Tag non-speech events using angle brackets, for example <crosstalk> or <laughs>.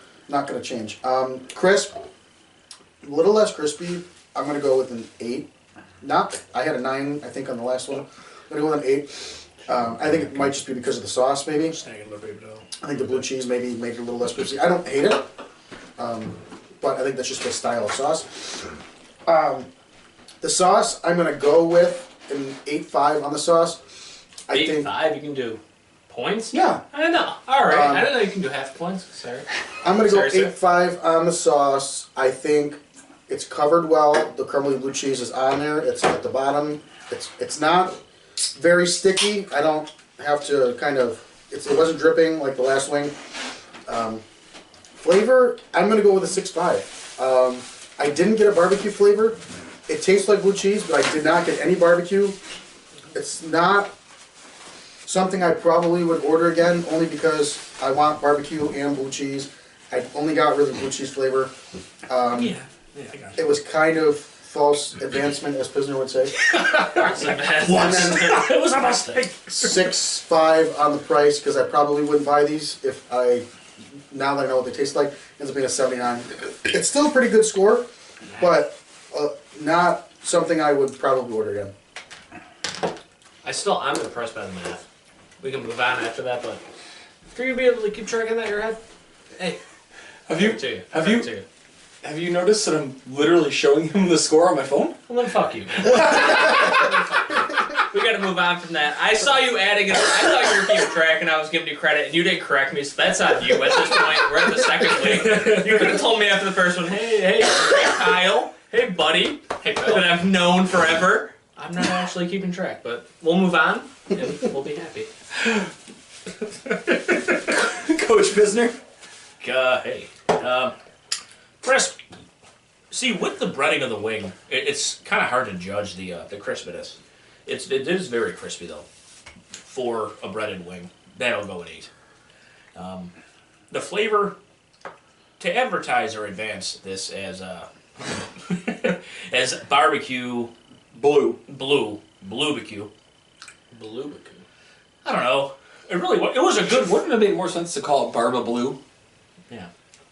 Not gonna change. Um, crisp. A little less crispy. I'm gonna go with an eight. Not. I had a nine. I think on the last one. I'm gonna go with an eight. Um, I think it might just be because of the sauce, maybe. Snagging the baby doll. I think the blue cheese maybe made it a little less crispy. I don't hate it, um, but I think that's just the style of sauce. Um, the sauce, I'm gonna go with an eight five on the sauce. I think 8 5, you can do points? Yeah. I don't know. All right. Um, I don't know. You can do half points. Sorry. I'm gonna Sorry, go sir. eight five on the sauce. I think it's covered well. The crumbly blue cheese is on there. It's at the bottom. It's it's not very sticky. I don't have to kind of. It's, it wasn't dripping like the last wing. Um, flavor. I'm gonna go with a six five. Um, I didn't get a barbecue flavor. It tastes like blue cheese, but I did not get any barbecue. It's not something I probably would order again, only because I want barbecue and blue cheese. I only got really blue cheese flavor. yeah. Yeah, I got it. It was kind of false advancement, as Pisner would say. That's the <laughs> best. And then it was a mistake. six five on the price because I probably wouldn't buy these if I now that I know what they taste like. Ends up being a seventy nine. It's still a pretty good score, but uh, not something I would probably order again. I still, I'm impressed by the math. We can move on after that, but if you're gonna be able to keep track of that in your head, hey, Have give you it to you. have Give it you To you. have you noticed that I'm literally showing him the score on my phone? <laughs> Well, then fuck you. <laughs> we gotta move on from that. I saw you adding. it. I thought you were keeping track, and I was giving you credit, and you didn't correct me, so that's on you. At this point, we're in the second week. You could have told me after the first one, hey, hey, Kyle, hey, buddy, hey, that I've known forever. I'm not actually keeping track, but we'll move on, and we'll be happy. Coach Bisner. Uh, hey, um, crisp. See, with the breading of the wing, it, it's kind of hard to judge the uh, the crispiness. It's it is very crispy though, for a breaded wing. That'll go at eight. Um, the flavor to advertise or advance this as uh, <laughs> as barbecue Blue. blue blue barbecue. Balubiku. I don't know. It really wa- it was a good one. Wouldn't it make more sense to call it Barba Blue? Yeah.